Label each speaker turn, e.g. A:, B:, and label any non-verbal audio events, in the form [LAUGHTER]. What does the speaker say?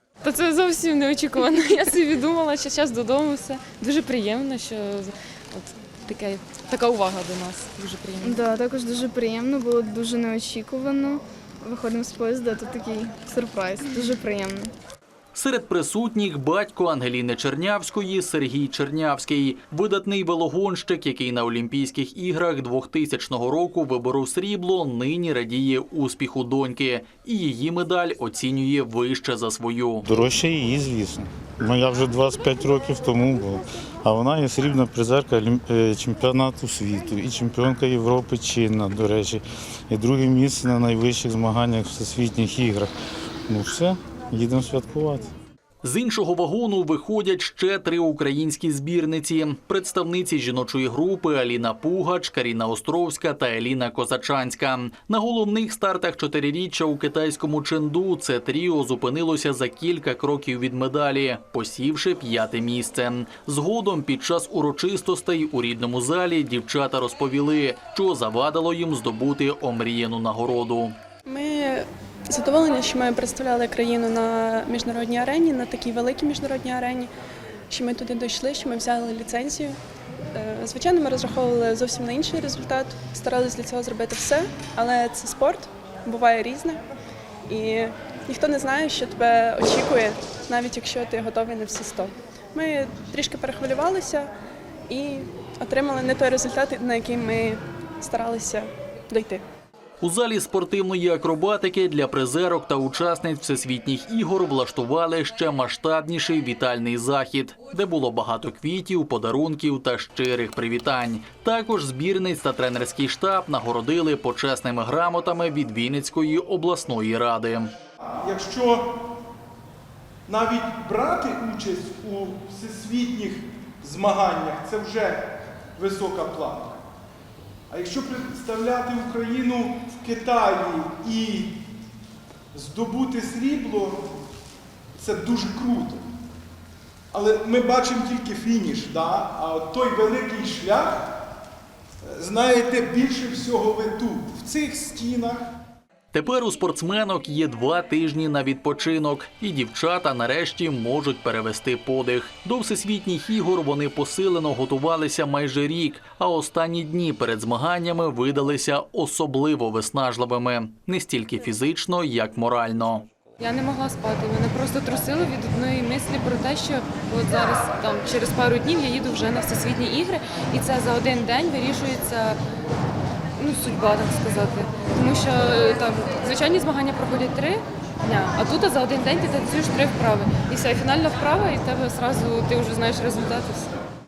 A: Та це зовсім неочікувано. [LAUGHS] Я собі думала, що час додому все. Дуже приємно, що от таке, така увага до нас. Дуже приємно.
B: Да, також дуже приємно, було дуже неочікувано. Виходимо з поїзда, то такий сюрприз. Дуже приємно.
C: Серед присутніх батько Ангеліни Чернявської Сергій Чернявський, видатний велогонщик, який на Олімпійських іграх 2000 року виборов срібло, нині радіє успіху доньки, і її медаль оцінює вище за свою.
D: Дорожче її, звісно. Моя вже 25 років тому була. А вона є срібна призерка е, чемпіонату світу і чемпіонка Європи чинна, до речі, і друге місце на найвищих змаганнях всесвітніх іграх. Ну все, їдемо святкувати.
C: З іншого вагону виходять ще три українські збірниці: представниці жіночої групи Аліна Пугач, Каріна Островська та Еліна Козачанська. На головних стартах чотириріччя у китайському Ченду це тріо зупинилося за кілька кроків від медалі, посівши п'яте місце. Згодом під час урочистостей у рідному залі дівчата розповіли, що завадило їм здобути омріяну нагороду.
E: Ми задоволені, що ми представляли країну на міжнародній арені, на такій великій міжнародній арені, що ми туди дійшли, що ми взяли ліцензію. Е, Звичайно, ми розраховували зовсім на інший результат, старалися для цього зробити все, але це спорт, буває різне. І ніхто не знає, що тебе очікує, навіть якщо ти готовий на всі 100. Ми трішки перехвилювалися і отримали не той результат, на який ми старалися дойти.
C: У залі спортивної акробатики для призерок та учасниць всесвітніх ігор влаштували ще масштабніший вітальний захід, де було багато квітів, подарунків та щирих привітань. Також збірниць та тренерський штаб нагородили почесними грамотами від Вінницької обласної ради.
F: Якщо навіть брати участь у всесвітніх змаганнях, це вже висока плата. А якщо представляти Україну в Китаї і здобути срібло, це дуже круто. Але ми бачимо тільки фініш, да? а той великий шлях, е, знаєте, більше всього ви тут, в цих стінах.
C: Тепер у спортсменок є два тижні на відпочинок, і дівчата нарешті можуть перевести подих. До всесвітніх ігор вони посилено готувалися майже рік, а останні дні перед змаганнями видалися особливо виснажливими не стільки фізично, як морально.
A: Я не могла спати. Мене просто трусило від одної мислі про те, що от зараз там через пару днів я їду вже на всесвітні ігри, і це за один день вирішується ну, судьба, так сказати. Тому що е, там звичайні змагання проходять три дня, а тут за один день ти танцюєш три вправи. І все, фінальна вправа, і в тебе одразу ти вже знаєш результати.